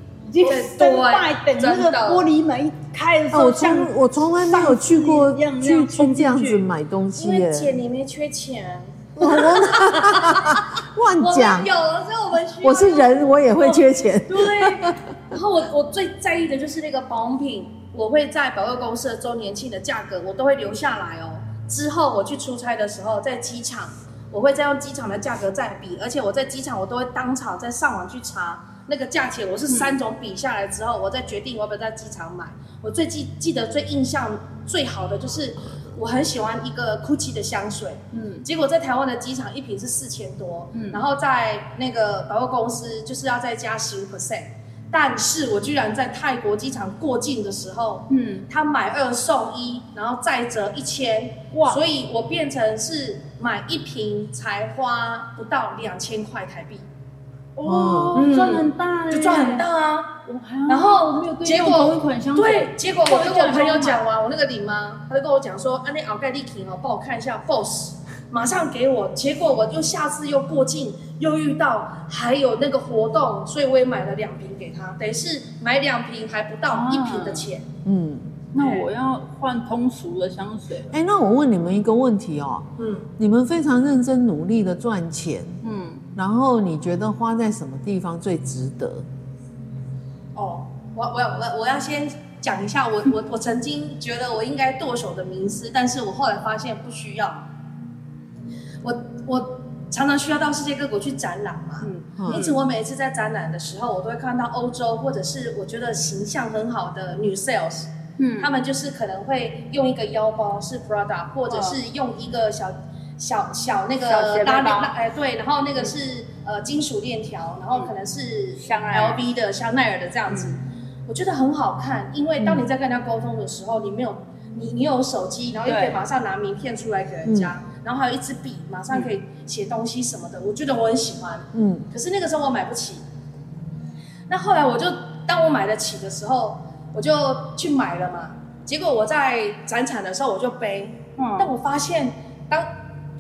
已经对等待等那真个的玻璃门一开的时啊，我候，像从我从来没有去上过次一样去那样冲去进这样子去买东西因为姐耶，你没缺钱，乱我讲们。有，所以我们需要。我是人，我也会 缺钱。对，然后我我最在意的就是那个保养品，我会在百货公司的周年庆的价格，我都会留下来哦。之后我去出差的时候，在机场，我会再用机场的价格再比，而且我在机场我都会当场在上网去查那个价钱，我嗯是三种比下来之后，我再决定我要不要在机场买。我最记记得最印象最好的就是，我很喜欢一个 GUCCI 的香水，嗯，结果在台湾的机场一瓶是四千多，嗯然后在那个百货公司就是要再加十五 percent，但是我居然在泰国机场过境的时候，嗯，他买二送一，然后再折一千，哇所以我变成是买一瓶才花不到两千块台币，哇，嗯赚很大耶，哦就赚很大。啊。我还要然后没有跟你结用果同一款香水，对，结果我跟我朋友讲完，我那个李妈，她就跟我讲说，啊，那奥盖利婷哦，帮我看一下 boss，马上给我。结果我又下次又过境，又遇到还有那个活动，所以我也买了两瓶给她，等于是买两瓶还不到啊一瓶的钱。嗯，那我要换通俗的香水了。哎，那我问你们一个问题哦，嗯，你们非常认真努力的赚钱，嗯，然后你觉得花在什么地方最值得？哦，我我我我要先讲一下，我我我曾经觉得我应该剁手的名师，但是我后来发现不需要。我我常常需要到世界各国去展览嘛，嗯嗯因此我每一次在展览的时候，我都会看到欧洲或者是我觉得形象很好的女 sales，嗯，她们就是可能会用一个腰包是 Prada，或者是用一个小。小小那哦小斜背个拉链，包嗯拉哎对，然后那个是呃金属链条，然后可能是香奈儿嗯 LV 的香奈儿的这样子，我觉得很好看，因为当你在跟人家沟通的时候，你没有你你有手机，然后又可以对嗯马上拿名片出来给人家，然后还有一支笔，马上可以写东西什么的，我觉得我很喜欢。嗯，可是那个时候我买不起。那后来我就当我买得起的时候，我就去买了嘛。结果我在展场的时候我就背，但嗯，我发现当